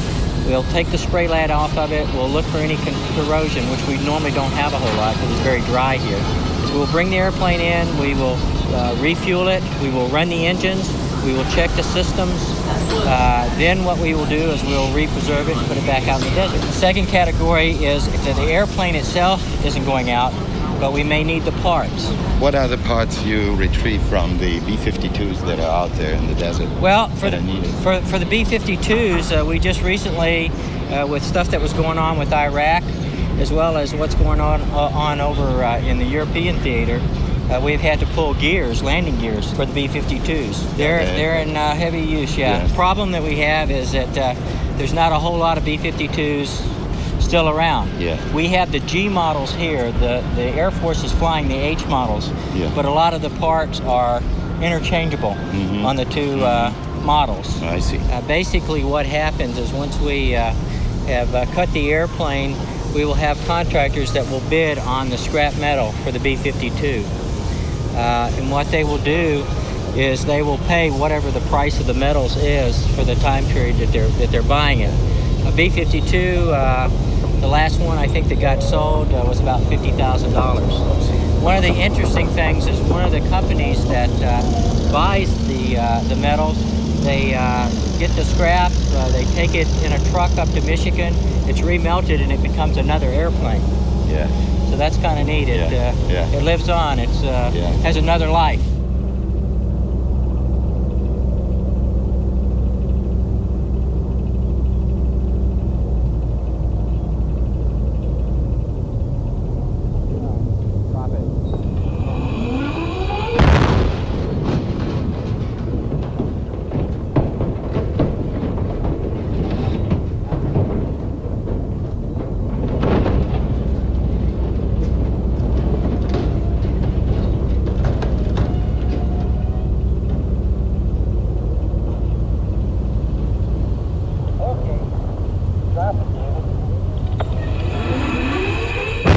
We'll take the spray Spraylat off of it. We'll look for any corrosion, which we normally don't have a whole lot because it's very dry here. So we'll bring the airplane in. We will uh, refuel it. We will run the engines. We will check the systems. Uh, then what we will do is we'll represerve it and put it back out in the desert. The second category is that the airplane itself isn't going out, but we may need the parts. What are the parts you retrieve from the B-52s that are out there in the desert? Well, for the, for, for the B-52s, uh, we just recently, uh, with stuff that was going on with Iraq, as well as what's going on uh, on over uh, in the European theater, uh, we've had to pull gears, landing gears, for the B-52s. They're okay. they're in uh, heavy use. Yeah. The problem that we have is that there's not a whole lot of B-52s still around. Yeah. We have the G models here. The the Air Force is flying the H models. Yeah. But a lot of the parts are interchangeable mm-hmm. on the 2 uh, models. I see. Uh, basically, what happens is once we uh, have uh, cut the airplane, we will have contractors that will bid on the scrap metal for the B-52. Uh, and what they will do is they will pay whatever the price of the metals is for the time period that they're that they're buying it. A B-52 the last one I think that got sold uh, was about $50,000. One of the interesting things is one of the companies that uh, buys the, uh, the metals, they uh, get the scrap, uh, they take it in a truck up to Michigan, it's remelted and it becomes another airplane. Yeah. So that's kind of neat. It, yeah. Uh, yeah. it lives on, it uh, yeah. has another life.